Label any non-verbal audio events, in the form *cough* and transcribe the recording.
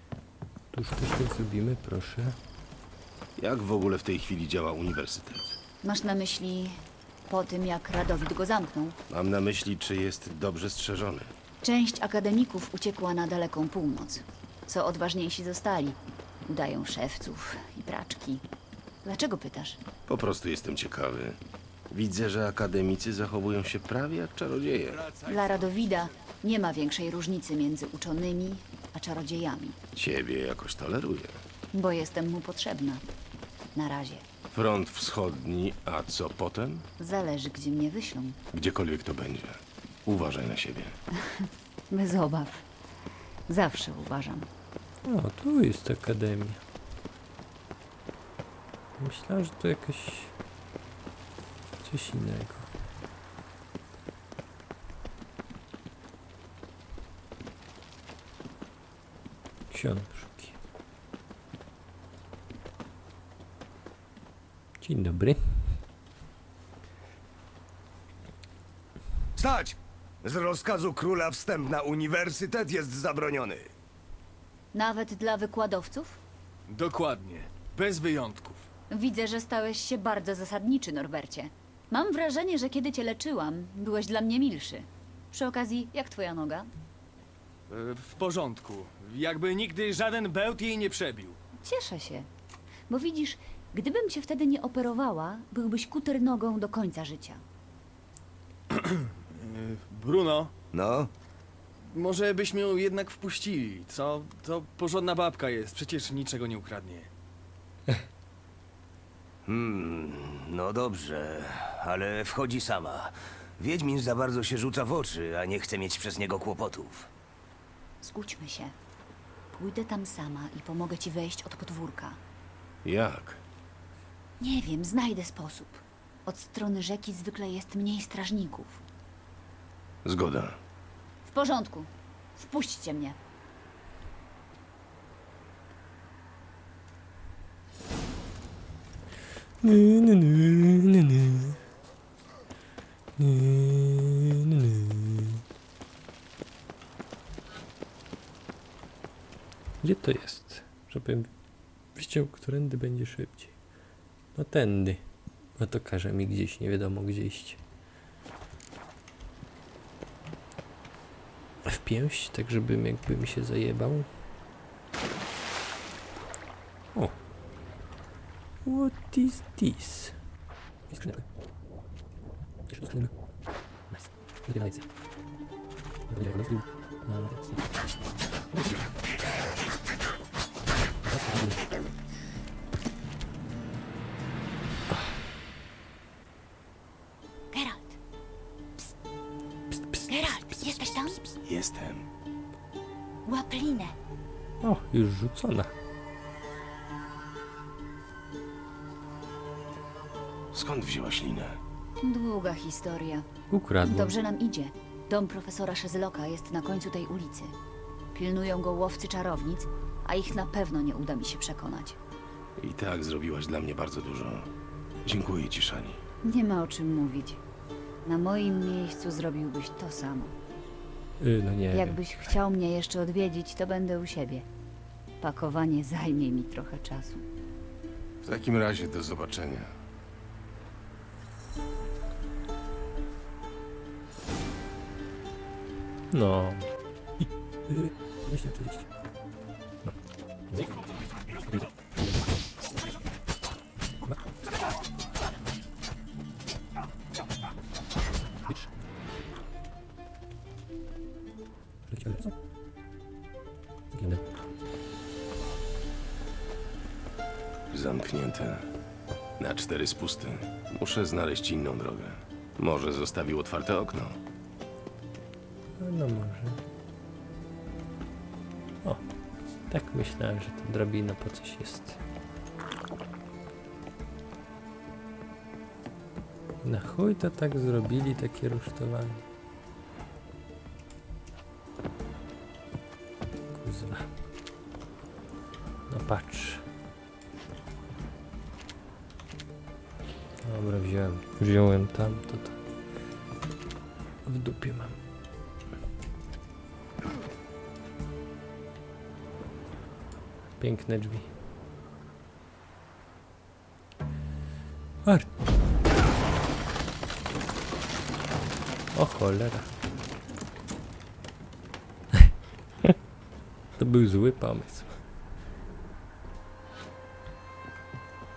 Tuż też tak zrobimy, proszę. Jak w ogóle w tej chwili działa uniwersytet? Masz na myśli po tym, jak Radowid go zamknął? Mam na myśli, czy jest dobrze strzeżony. Część akademików uciekła na daleką północ. Co odważniejsi zostali. Udają szewców i praczki. Dlaczego pytasz? Po prostu jestem ciekawy. Widzę, że akademicy zachowują się prawie jak czarodzieje. Dla Radowida nie ma większej różnicy między uczonymi a czarodziejami, Ciebie jakoś toleruję. bo jestem mu potrzebna. Na razie. Front wschodni, a co potem? Zależy, gdzie mnie wyślą. Gdziekolwiek to będzie. Uważaj na siebie. *laughs* Bez obaw. Zawsze uważam. O, tu jest akademia. Myślałem, że to jakaś... coś innego. Książki. Dzień dobry. Stać! Z rozkazu króla wstęp na uniwersytet jest zabroniony. Nawet dla wykładowców? Dokładnie. Bez wyjątków. Widzę, że stałeś się bardzo zasadniczy, Norbercie. Mam wrażenie, że kiedy cię leczyłam, byłeś dla mnie milszy. Przy okazji, jak twoja noga? E, W porządku. Jakby nigdy żaden bełt jej nie przebił. Cieszę się. Bo widzisz, gdybym cię wtedy nie operowała, byłbyś kuter nogą do końca życia. *clears throat* E, Bruno, No, może byśmy ją jednak wpuścili, co? To porządna babka jest, przecież niczego nie ukradnie. *laughs* No dobrze, ale wchodzi sama. Wiedźmin za bardzo się rzuca w oczy, a nie chce mieć przez niego kłopotów. Zgódźmy się. Pójdę tam sama i pomogę ci wejść od podwórka. Jak? Nie wiem, znajdę sposób. Od strony rzeki zwykle jest mniej strażników. Zgoda. W porządku. Wpuśćcie mnie. Ny, ny, ny, ny, ny. Ny, ny, ny. Gdzie to jest? Żebym widział, którędy będzie szybciej. No tędy. No to każe mi gdzieś, nie wiadomo gdzie iść. W pięść, tak żebym jakby mi się zajebał. O, What is this? Skrzynka. Jeszcze do skrzynka. Nice. Zbierajcie. Będzie go już rzucona. Skąd wzięłaś linę? Długa historia. Ukradłem. Dobrze nam idzie. Dom profesora Szezyloka jest na końcu tej ulicy. Pilnują go łowcy czarownic, a ich na pewno nie uda mi się przekonać. I tak zrobiłaś dla mnie bardzo dużo. Dziękuję ci, Szani. Nie ma o czym mówić. Na moim miejscu zrobiłbyś to samo. Y, no nie wiem. Jakbyś chciał mnie jeszcze odwiedzić, to będę u siebie. Pakowanie zajmie mi trochę czasu. W takim razie do zobaczenia. No. I, Myślę oczywiście. No. Znaleźć inną drogę. Może zostawił otwarte okno. No może. O, tak myślałem, że ta drabina po coś jest. Na chuj to tak zrobili, takie rusztowanie. Piękne drzwi. Ar. O cholera. *laughs* To był zły pomysł.